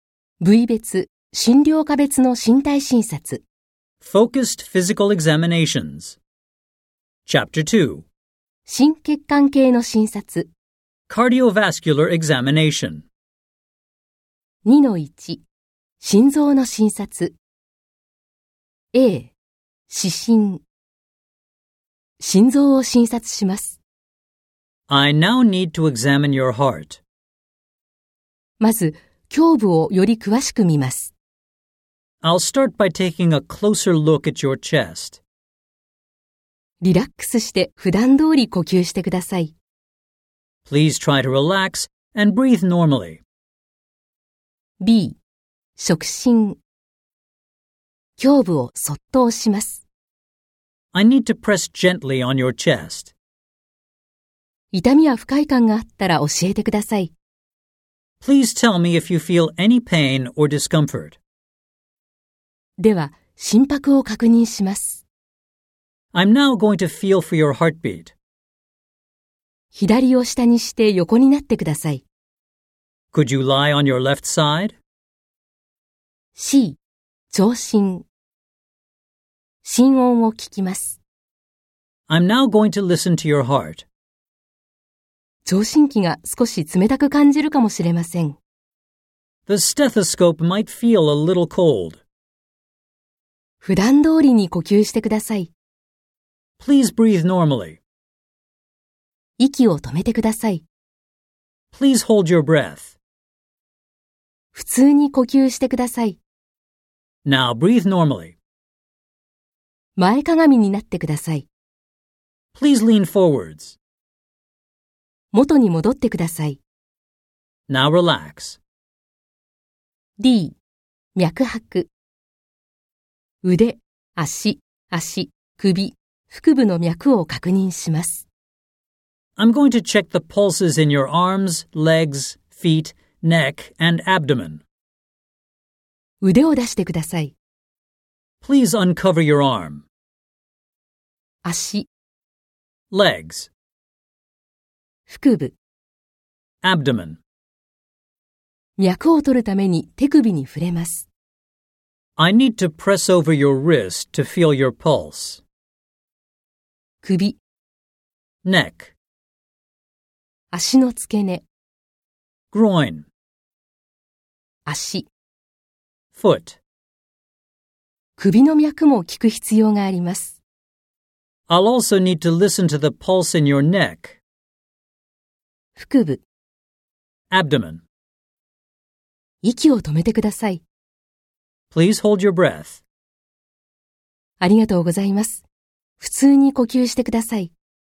部位別、診療科別の身体診察。 Focused Physical Examinations. Chapter 2心血管系の診察。 Cardiovascular Examination. 2-1、心臓の診察。A、指針。心臓を診察します。 I now need to examine your heart. まず、胸部をより詳しく見ます。 I'll start by taking a closer look at your chest. リラックスして普段通り呼吸してください。 Please try to relax and breathe normally. B、触診。胸部をそっと押します。 I need to press gently on your chest. 痛みや不快感があったら教えてください。 Please tell me if you feel any pain or discomfort. では、心拍を確認します。 I'm now going to feel for your heartbeat. 左を下にして横になってください。 Could you lie on your left side? C、聴診。心音を聞きます。 I'm now going to listen to your heart. 聴診器が少し冷たく感じるかもしれません。 The stethoscope might feel a little cold. 普段通りに呼吸してください。 Please breathe normally. 息を止めてください。 Please hold your breath. 普通に呼吸してください。 Now breathe normally. 前かがみになってください。 Please lean forwards. 元に戻ってください。 Now relax. D、脈拍。腕、足、足、首、腹部の脈を確認します。 I'm going to check the pulses in your arms, legs, feet, neck, and abdomen. 腕を出してください。 Please uncover your arm. 足、 Legs. 腹部、 Abdomen. 脈を取るために手首に触れます。 I need to press over your wrist to feel your pulse. 首、 Neck. 足の付け根、 Groin. 足、 Foot. 首の脈も聞く必要があります。 I'll also need to listen to the pulse in your neck, 腹部、 abdomen. 息を止めてください。 Please hold your breath. ありがとうございます。普通に呼吸してください。